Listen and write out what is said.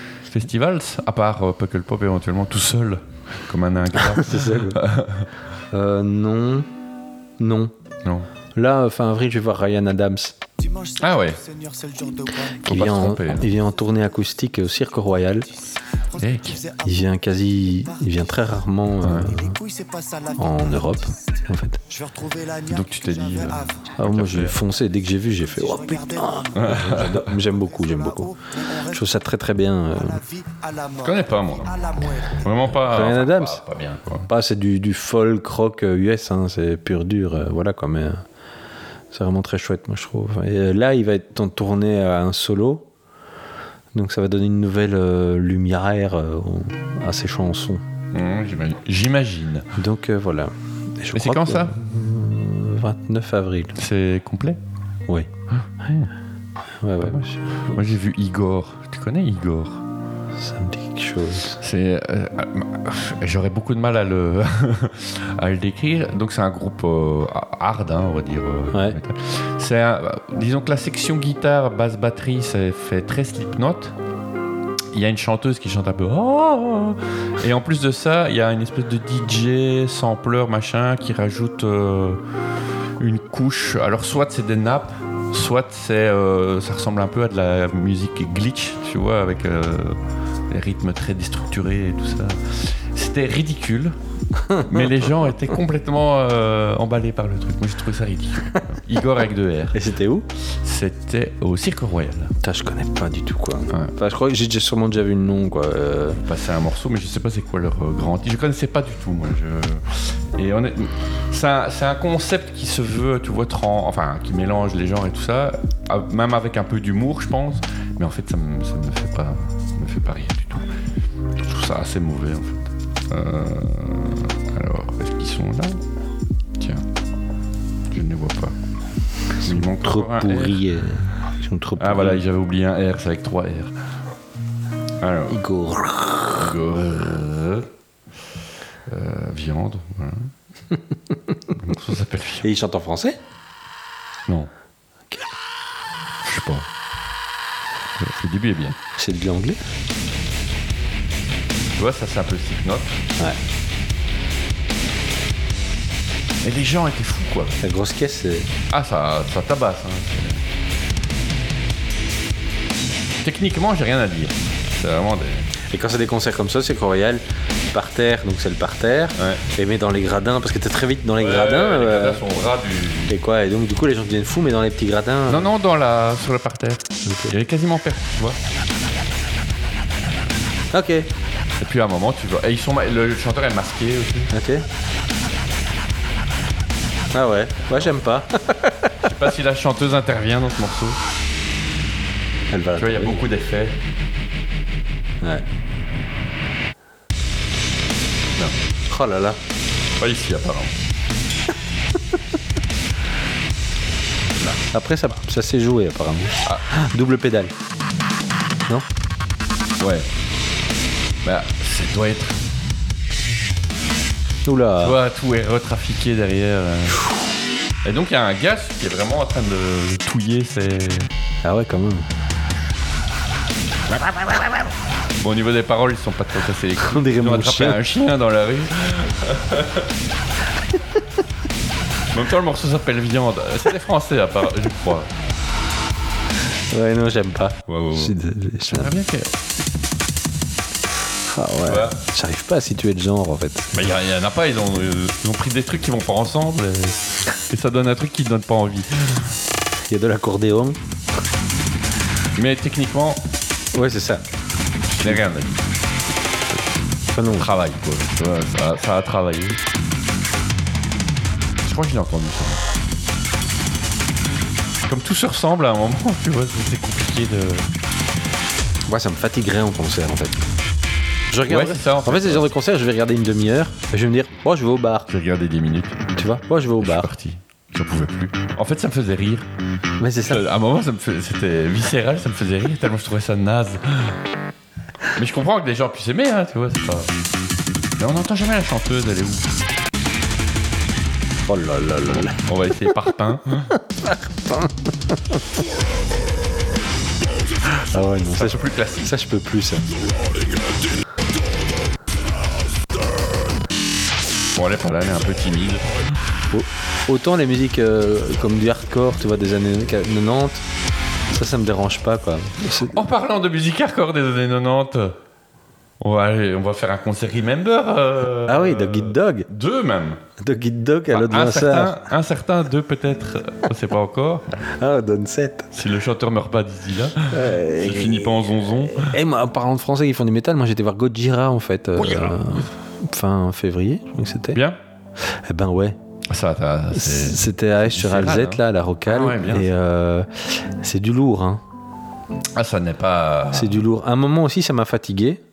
festivals À part euh, Puckle Pop éventuellement tout seul, comme un ingrat. C'est ça. quoi. euh, non. Non. non. Là, euh, fin avril, je vais voir Ryan Adams. Dimanche, Ah ouais. Seigneur, c'est le jour de Faut pas vient, se en, tromper. hein. il vient en tournée acoustique au Cirque Royal. Il vient quasi. Il vient très rarement euh, en Europe, en fait. Je vais retrouver la Donc tu t'es dit, euh, Hein Ah, moi, j'ai foncé. Dès que j'ai vu, j'ai fait Oh putain J'adore. J'aime beaucoup, j'aime beaucoup. Je trouve ça très très bien. euh. Je connais pas, moi. Vraiment pas. Brian Adams. Pas, pas bien, quoi. Pas, c'est du, du folk rock euh, US, hein, c'est pur dur. euh, voilà quoi, mais euh, c'est vraiment très chouette, moi je trouve. Et euh, là, il va être en tournée à un solo. Donc ça va donner une nouvelle euh, lumière euh, au- à ses chansons. Mmh, j'imagine- J'imagine. Donc euh, voilà. Et je Mais c'est crois quand que- ça Euh, 29 avril. C'est complet Oui. Ah, Ouais, ouais. Moi j'ai vu Igor. Tu connais Igor Ça me dit quelque chose. C'est, euh, j'aurais beaucoup de mal à le, à le décrire. Donc c'est un groupe euh, hard, hein, on va dire. euh, Ouais. metal. C'est, un- disons que la section guitare, basse, batterie, c'est fait très Slipknot. Il y a une chanteuse qui chante un peu. Oh Et en plus de ça, il y a une espèce de DJ sampler machin qui rajoute euh, une couche. Alors soit c'est des nappes. Soit c'est, euh, ça ressemble un peu à de la musique glitch, tu vois, avec euh, des rythmes très déstructurés et tout ça. C'était ridicule, mais les gens étaient complètement euh, emballés par le truc. Moi, j'ai trouvé ça ridicule. Igor avec deux R. Et c'était où C'était au Cirque Royal. Putain, je connais pas du tout quoi. Enfin, je crois que j'ai déjà- sûrement déjà vu le nom quoi. euh. Bah, c'est un morceau, mais je sais pas c'est quoi leur euh, grand titre. Je connaissais pas du tout, moi. Je... Et on est... c'est, un, c'est un concept qui se veut, tu vois, tran- enfin, qui mélange les genres et tout ça, ah, même avec un peu d'humour, je pense. Mais en fait, ça me, ça me fait pas, ça me fait pas rire du tout. Je trouve ça assez mauvais, en fait. Euh, Alors, est-ce qu'ils sont là Tiens, je ne les vois pas. Ils manque trop encore un R. pourri. euh. Ils sont trop Ah voilà, pourris. j'avais oublié un R, c'est avec trois R. Alors. Igor. Euh, euh, viande, voilà. Le morceau s'appelle viande. Et il chante en français Non. Je sais pas. Le début est bien. C'est de l'anglais Tu vois, ça c'est un peu Slipknot. Ouais. Et les gens étaient fous quoi. La grosse caisse, c'est. Ah ça, ça tabasse. hein. Techniquement, j'ai rien à dire. C'est vraiment des. Et quand c'est des concerts comme ça, c'est Royal, par terre, donc c'est le parterre, Ouais. et mais dans les gradins, parce que t'es très vite dans les Ouais, gradins. les euh, gradins sont ras du. Et quoi, et donc du coup les gens deviennent fous, mais dans les petits gradins. euh, Non, non, dans la... sur le parterre. Il y avait quasiment personne, tu vois. Ok, Et puis à un moment, tu vois. Et ils sont ma- le chanteur est masqué aussi. ok. Ah ouais, ouais, j'aime pas. Je sais pas si la chanteuse intervient dans ce morceau. Elle va Tu vois, il y a beaucoup d'effets. Ouais. Oh là là. Pas ici, apparemment. Après, ça, ça s'est joué apparemment. Ah. Double pédale. Non Ouais. Bah, ça doit être. Tu Oula. vois, tout est retrafiqué derrière. euh. Et donc, il y a un gars qui est vraiment en train de touiller ses. Ah ouais, quand même. Bon, au niveau des paroles, ils sont pas très assez écrits. On dirait Ils ont mon attrapé chien. un chien dans la rue. en même temps, le morceau s'appelle Viande. C'était français, à part, je crois. Ouais, non, j'aime pas. Ouais, ouais, ouais. Je suis désolé, je suis- Ah, bien que. Ah ouais. Ouais. J'arrive pas à situer le genre en fait. Mais il y, en a pas, ils ont, euh, ils ont pris des trucs qui vont pas ensemble et, et ça donne un truc qui ne donne pas envie. Il y a de l'accordéon. Mais techniquement, Ouais, c'est ça. mais rien. Enfin, non. Travail quoi. Tu vois, ça, ça a travaillé. Je crois que je l'ai entendu ça. Comme tout se ressemble à un moment, tu vois, c'est c'est compliqué de. Moi, ça me fatiguerait en concert, en fait. Je Ouais, regarde. c'est ça. En en fait, c'est le genre de concert, je vais regarder une demi-heure et je vais me dire, oh, je vais au bar. J'ai regardé 10 minutes. Tu vois, oh, je vais au Je suis bar. parti. J'en pouvais plus. En fait, ça me faisait rire. Euh, Mais c'est ça. À un moment, ça me fais- c'était viscéral, ça me faisait rire tellement je trouvais ça naze. Mais je comprends que les gens puissent aimer, hein, tu vois, c'est pas. Mais on n'entend jamais la chanteuse, elle est où Oh là là là là. On va essayer Parpin. Ah ouais, non, ça, Ça, je, c'est plus classique. ça, je peux plus, ça. Bon, elle est pas là, elle est un peu timide. Autant les musiques euh, comme du hardcore, tu vois, des années 90, ça, ça me dérange pas, quoi. C'est- En parlant de musique hardcore des années 90, on va, aller- on va faire un concert Remember. euh, Ah oui, The Guide Dog. Deux même. The Guide Dog à l'autre Ah, un, Vincent. certain, un certain, deux peut-être, on sait pas encore. Ah, Don 7. Si le chanteur meurt pas d'ici là, Euh, il finit pas en zonzon. Et Eh, moi, en parlant de français qui font du métal, moi j'étais voir Gojira en fait. euh, Gojira. fin février, je crois que c'était. Bien Eh ben ouais. Ça, t'as- c'est- C'était à Esch sur viscéral, Alzette, hein. là, à la rocale. Ah ouais, bien, et euh, c'est du lourd, hein. Ah, ça n'est pas. C'est du lourd. À un moment aussi, ça m'a fatigué.